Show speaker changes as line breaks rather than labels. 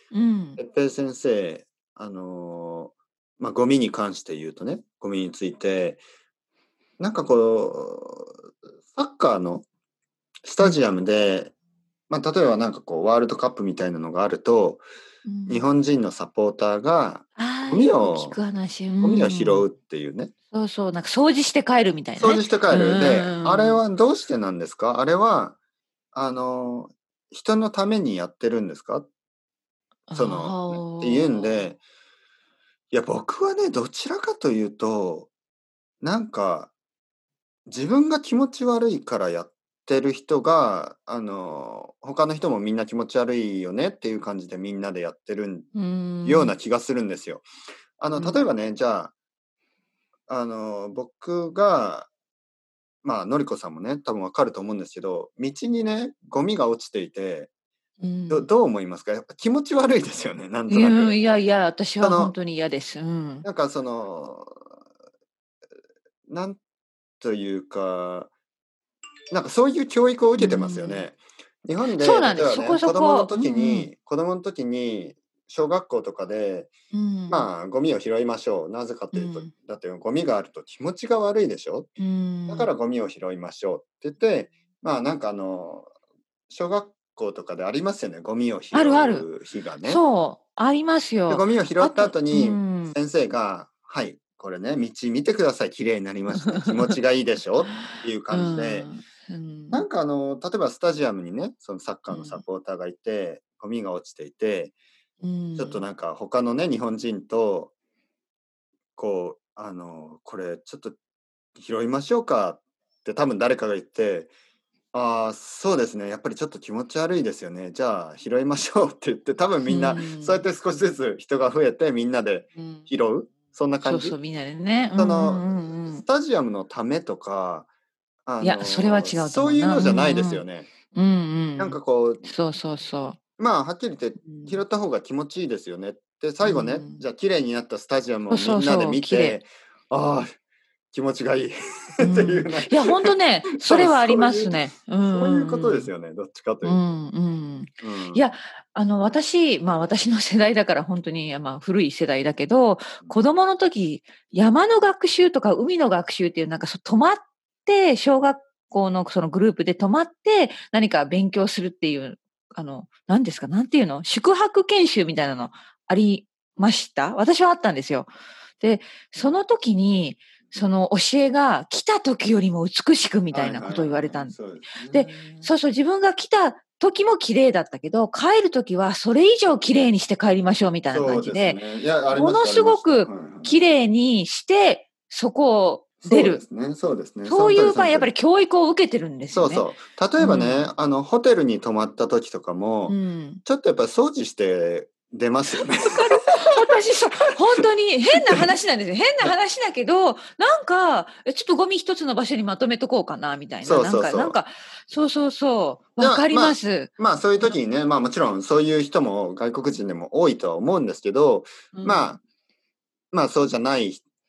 うん。
哲平先生、あのーまあ、ゴミに関して言うとね、ゴミについて、なんかこう、サッカーのスタジアムで、まあ、例えばなんかこう、ワールドカップみたいなのがあると、
うん
日。本人のサポーターが
ああ、
ゴミを
よく聞く話。
ゴ
ゴ
ミを拾うっていうね、
そうそう、なんか掃除して帰るみたいな、
掃
ね。
除して帰る。で、
うん
あれはどうしてなんですかあれは、あのー人のためにやってるんですかそ
あー
のって言うんでいや僕はねどちらかというとなんか自分が気持ち悪いからやってる人があの他の人もみんな気持ち悪いよねっていう感じでみんなでやってるん
うん
ような気がするんですよ。あの
うん
例えばねじゃああの僕がまあのりこさんもね多分わかると思うんですけど道にねゴミが落ちていて
うん
どどう思いますかやっぱ気持ち悪いですよねなんと
い
なく。
やいやいや、私は
その
本当に嫌です。うん。
なんかそのなんというかなんかそういう教育を受けてますよね。日本で
そうなんです
例えば
そこそこ
子供の時に、
うん
子供の時に小学校とかで、
うん、
まあゴミを拾いましょうなぜかというと、
うん
だってゴミがあると気持ちが悪いでしょ
うん、
だからゴミを拾いましょうって言って、まあなんかあの小学校とかでありますよねゴミを拾
あるある
う日がね。
そう、あります
でゴ
よ。
ミを拾った
あと
後に
うん
先生が「はいこれね道見てください綺麗になりましたね気持ちがいいでしょ」っていう感じで、
うん、
なん
か、
かあの例えばスタジアムにねそのサッカーのサポーターがいて、ゴミが落ちていて
うん、
ちょっとなんか他のね日本人とこうあのこれちょっと拾いましょうかって多分誰かが言って。ああそうですねやっぱりちょっと気持ち悪いですよねじゃあ拾いましょうって言って多分みんな、
うん
そうやって少しずつ人が増えてみんなで
うん、
拾うそんな
そ
感
う
じ
そう、みんなでね。
その
うんうんうん
スタジアムのためとかあの
いやそれは違うと思うな
そういうのじゃないですよね、
うんうん、
なんかこ
そうそうそう
まあはっきり言って
う。
拾った方が気持ちいいですよねって最後ね、
うん
じゃあ綺麗になったスタジアムを
そうそう
みんなで見
綺麗
てああ気持ちがいい って
うん
いうね、
いや、本当 ね、それはありますね。
そういうことです
よ。
よねどっちかといううと、
んうん、
うん
いやあの私、まあ、私の世代だから本当に、まあ、古い世代だけど子供の時山の学習とか海の学習っていうなんかそ泊まって小学校のそのグループで泊まって何か勉強するっていうあの何ですか何ていうの宿泊研修みたいなのありました私はあったんですよ。でその時にその教えが来た時よりも美しくみたいなことを言われたんです
はいはいはい
で
そうですね
そうそう、自分が来た時も綺麗だったけど、帰る時はそれ以上綺麗にして帰りましょうみたいな感じで、
そうすねいやありま
ものすごく
ありましたはいはい
綺麗にして、そこを出る。
そうですねそうですね
そういう場合、やっ
り
ぱり教育を受けてるんです
そ
よ
う
ね。
そう。例えばね、
うん
あの、ホテルに泊まった時とかも、
うん、
ちょっとやっぱ掃除して出ますよね。
私そう本当に変な話なんですよ変な話だけどなんかえちょっとゴミ一つの場所にまとめとこうかなみたいな
そうそうそう
なんかなんかそうそうそう
じゃあ
わかります、
まあそういう時にね、まあもちろんそういう人も外国人でも多いとは思うんですけど、
うん
まあ、まあそうじゃない